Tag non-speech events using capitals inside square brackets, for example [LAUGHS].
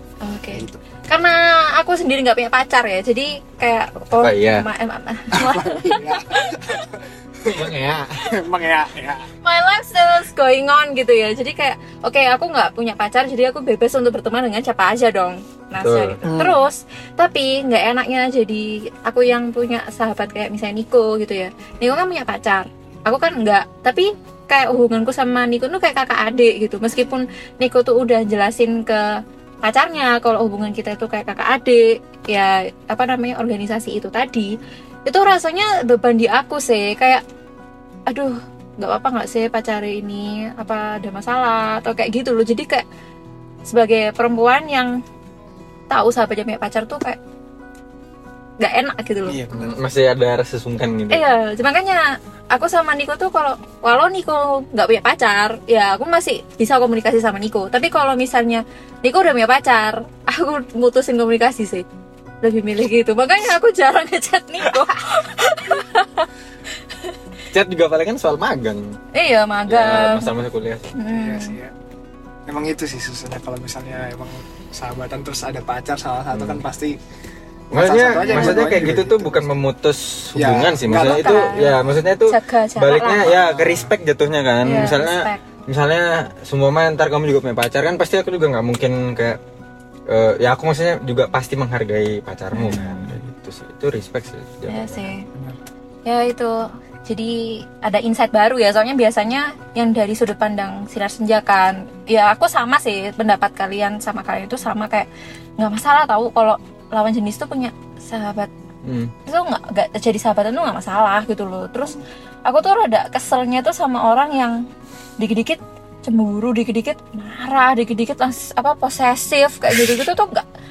Oke. gitu Karena aku sendiri nggak punya pacar ya, jadi kayak oh, Oh, iya. ma- [LAUGHS] ma- ma- Emang ya emang ya ya my life still is going on gitu ya. Jadi kayak oke aku nggak punya pacar, jadi aku bebas untuk berteman dengan siapa aja dong. Nasya Betul. gitu. Hmm. Terus tapi nggak enaknya jadi aku yang punya sahabat kayak misalnya Niko gitu ya. Niko kan punya pacar, aku kan nggak. Tapi kayak hubunganku sama Niko tuh kayak kakak adik gitu. Meskipun Niko tuh udah jelasin ke pacarnya kalau hubungan kita itu kayak kakak adik ya apa namanya organisasi itu tadi itu rasanya beban di aku sih. Kayak aduh nggak apa nggak sih pacar ini apa ada masalah? Atau kayak gitu loh. Jadi kayak sebagai perempuan yang tahu sahabatnya punya pacar tuh kayak nggak enak gitu loh iya masih ada rasa sungkan gitu Iya, makanya aku sama Niko tuh kalau walau Niko nggak punya pacar, ya aku masih bisa komunikasi sama Niko. Tapi kalau misalnya Niko udah punya pacar, [LAUGHS] aku mutusin komunikasi sih. Lebih milih gitu. Makanya aku jarang ngechat Niko. [LAUGHS] chat juga paling kan soal magang iya, ya magang. masa-masa kuliah Iya Hmm. sih ya. Emang itu sih susahnya kalau misalnya emang sahabatan terus ada pacar salah satu kan pasti Maksudnya, aja, maksudnya kayak juga gitu tuh bukan memutus Ya, hubungan sih. nggak Maksudnya itu bukan. ya maksudnya itu Jaga baliknya lah. ya ke respect jatuhnya kan. Iya, misalnya respect. misalnya semua mah ntar kamu juga punya pacar kan pasti aku juga nggak mungkin kayak eh, ya aku maksudnya juga pasti menghargai pacarmu kan. Kayak gitu sih. Itu respect sih. Ya sih. Ya itu. Jadi ada insight baru ya. Soalnya biasanya yang dari sudut pandang sinar senja kan. Ya aku sama sih pendapat kalian sama kalian itu sama kayak nggak masalah tahu kalau lawan jenis tuh punya sahabat. Hmm. itu nggak nggak jadi sahabatan tuh nggak masalah gitu loh. Terus aku tuh rada keselnya tuh sama orang yang dikit-dikit cemburu dikit-dikit marah dikit-dikit langsung apa posesif kayak gitu-gitu tuh nggak